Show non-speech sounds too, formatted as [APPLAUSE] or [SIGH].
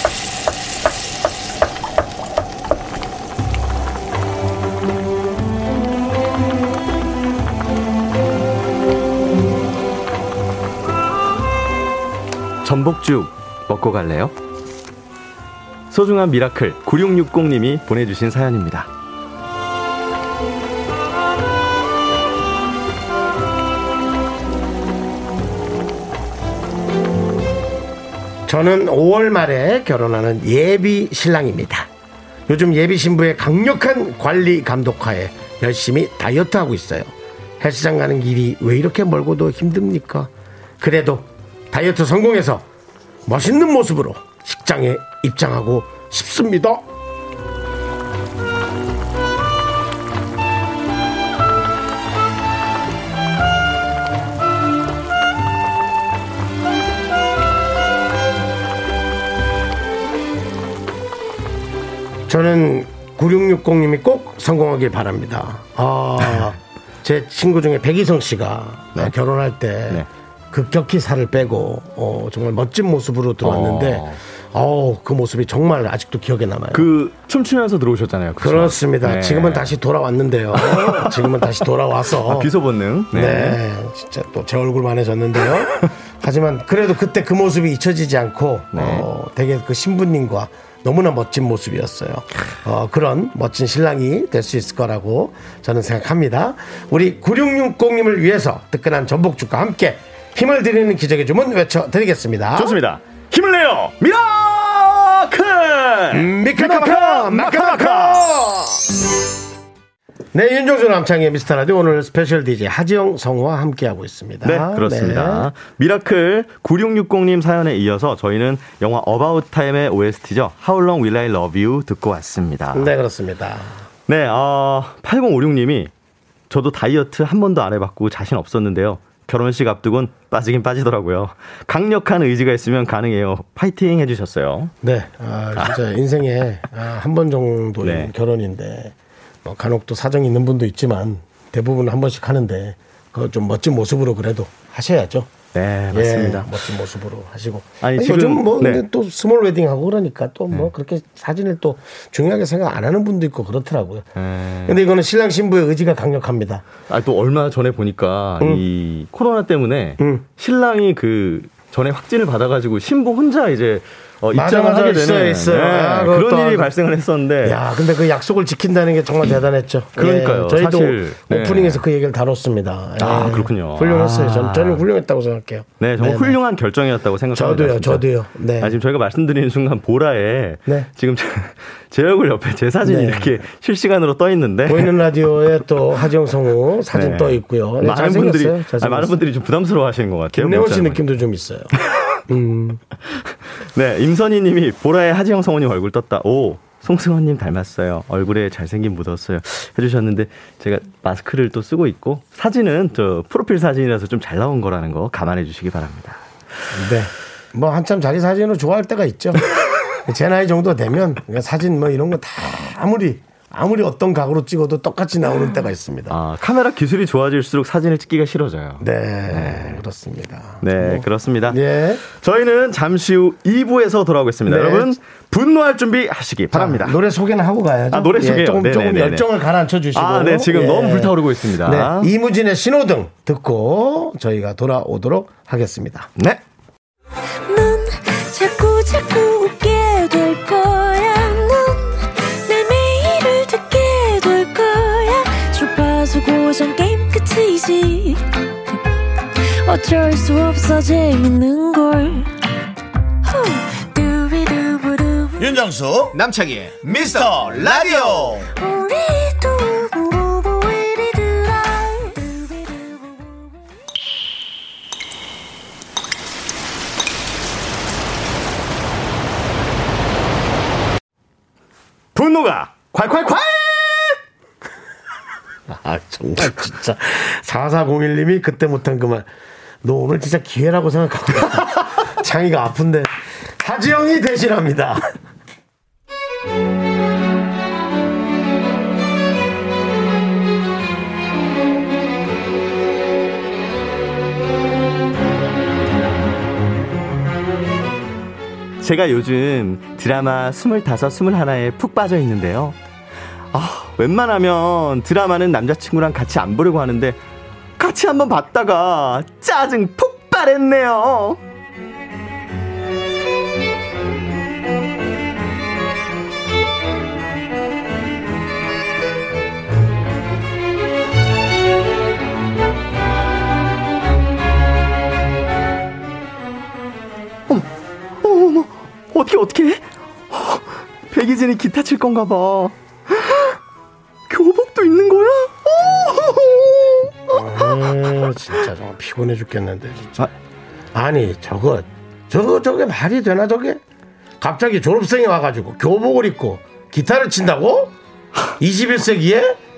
전복죽 먹고 갈래요? 소중한 미라클 9660님이 보내주신 사연입니다. 저는 5월 말에 결혼하는 예비 신랑입니다. 요즘 예비 신부의 강력한 관리 감독하에 열심히 다이어트하고 있어요. 헬스장 가는 길이 왜 이렇게 멀고도 힘듭니까? 그래도 다이어트 성공해서 멋있는 모습으로 식장에 입장하고 싶습니다. 저는 9660님이 꼭 성공하길 바랍니다. [LAUGHS] 아, 제 친구 중에 백이성 씨가 네. 결혼할 때 네. 급격히 살을 빼고 어, 정말 멋진 모습으로 들어왔는데 어. 어, 그 모습이 정말 아직도 기억에 남아요. 그 춤추면서 들어오셨잖아요. 그죠? 그렇습니다. 네. 지금은 다시 [LAUGHS] 돌아왔는데요. 지금은 다시 돌아와서 아, 비소 본능. 네. 진짜 또 제 얼굴만 해졌는데요. [LAUGHS] 하지만 그래도 그때 그 모습이 잊혀지지 않고 네. 어, 되게 그 신부님과 너무나 멋진 모습이었어요. 어, 그런 멋진 신랑이 될 수 있을 거라고 저는 생각합니다. 우리 9660님을 위해서 뜨끈한 전복죽과 함께 힘을 드리는 기적의 주문 외쳐드리겠습니다. 좋습니다. 힘을 내요. 미라클. 음. 미카마카 마카마카 네 윤종수 남창의 미스터라디오 오늘 스페셜 DJ 하지영 성우와 함께하고 있습니다 네, 그렇습니다. 미라클 9660님 사연에 이어서 저희는 영화 어바웃 타임의 OST죠. How long will I love you 듣고 왔습니다. 네, 네, 그렇습니다 네, 어, 8056님이 저도 다이어트 한 번도 안 해봤고 자신 없었는데요. 결혼식 앞두곤 빠지긴 빠지더라고요. 강력한 의지가 있으면 가능해요. 파이팅 해주셨어요. 네 아, 진짜 인생에 아, 한 번 정도인 네. 결혼인데 뭐 간혹 또 사정이 있는 분도 있지만 대부분 한 번씩 하는데 그거 좀 멋진 모습으로 그래도 하셔야죠 네, 예, 맞습니다. 멋진 모습으로 하시고. 아니, 아니, 지금- 요즘 뭐 네. 근데 또 스몰 웨딩 하고 그러니까 또 뭐 그렇게 사진을 또 중요하게 생각 안 하는 분도 있고 그렇더라고요. 네. 근데 이거는 신랑 신부의 의지가 강력합니다. 아, 또 얼마 전에 보니까 이 코로나 때문에 음. 신랑이 그 전에 확진을 받아가지고 신부 혼자 이제 어, 맞아, 입장을 맞아. 하게 있어요, 되는 있어요. 네, 아, 그것도 그런 일이 아, 발생을 했었는데 야, 근데 그 약속을 지킨다는 게 정말 대단했죠. 예. 그러니까요, 예, 저희도 사실. 네. 오프닝에서 그 얘기를 다뤘습니다. 아, 예, 그렇군요. 훌륭했어요. 아. 전, 저는 훌륭했다고 생각해요. 네, 정말 네, 네. 훌륭한 결정이었다고 생각합니다. 저도요, 진짜. 저도요. 네. 아, 지금 저희가 말씀드리는 순간 보라에 네. 지금 제, 제 얼굴 옆에 제 사진이 네. 이렇게 실시간으로 떠 있는데 보이는 라디오에 또 하지영 성우 사진 네. 떠 있고요. 네, 많은 잘생겼어요. 분들이 잘생겼어요. 아, 많은 분들이 좀 부담스러워하시는 것 같아요. 김래원 씨 문자로. 느낌도 좀 [LAUGHS] 있어요. 네, 임선희님이 보라에 하지영 성우님 얼굴 떴다. 오, 송승헌님 닮았어요. 얼굴에 잘생긴 묻었어요. 해주셨는데 제가 마스크를 또 쓰고 있고 사진은 저 프로필 사진이라서 좀 잘 나온 거라는 거 감안해 주시기 바랍니다. 네. 뭐 한참 자기 사진을 좋아할 때가 [LAUGHS] 있죠. 제 나이 정도 되면 그냥 사진 뭐 이런 거 다 아무리 아무리 어떤 각으로 찍어도 똑같이 나오는 때가 있습니다. 아, 카메라 기술이 좋아질수록 사진을 찍기가 싫어져요. 네, 그렇습니다. 네, 그렇습니다. 예. 저희는 잠시 후 2부에서 돌아오겠습니다. 네. 여러분, 분노할 준비 하시기 바랍니다. 자, 아, 노래 소개는 하고 가야죠. 아, 노래 예, 소개요? 조금 네네네네. 조금 열정을 가라앉혀 주시고. 예. 아, 네, 지금 너무 불타오르고 있습니다. 네, 이무진의 신호등 듣고 저희가 돌아오도록 하겠습니다. 네. 넌 자꾸 자꾸 웃게 될 거야. 넌내 매일을 듣게 될 거야. 주파수 고정 게임 끝이지. 어쩔 수 없어 재밌는 걸. 후. 두비두부두. 윤정수 남창희의 미스터 라디오 우리 두부부부 우리 두라. 두비두부부. 분노가 콸콸콸! 아 정말 [LAUGHS] 진짜 4401님이 그때 못한 그 말 너 오늘 진짜 기회라고 생각하고 [LAUGHS] 있다. 창이가 아픈데 하지영이 대신합니다 제가 요즘 드라마 25, 21에 푹 빠져 있는데요. 아, 웬만하면 드라마는 남자친구랑 같이 안 보려고 하는데 같이 한번 봤다가 짜증 폭발했네요. 어머, 어떻게 어떻게? 어, 백이진이 기타 칠 건가 봐. 교복도 있는 거야? 어! 아, 진짜 정말 피곤해 죽겠는데 진짜 아. 아니 저거 저거 저게 말이 되나 저게 갑자기 졸업생이 와가지고 교복을 입고 기타를 친다고 21세기에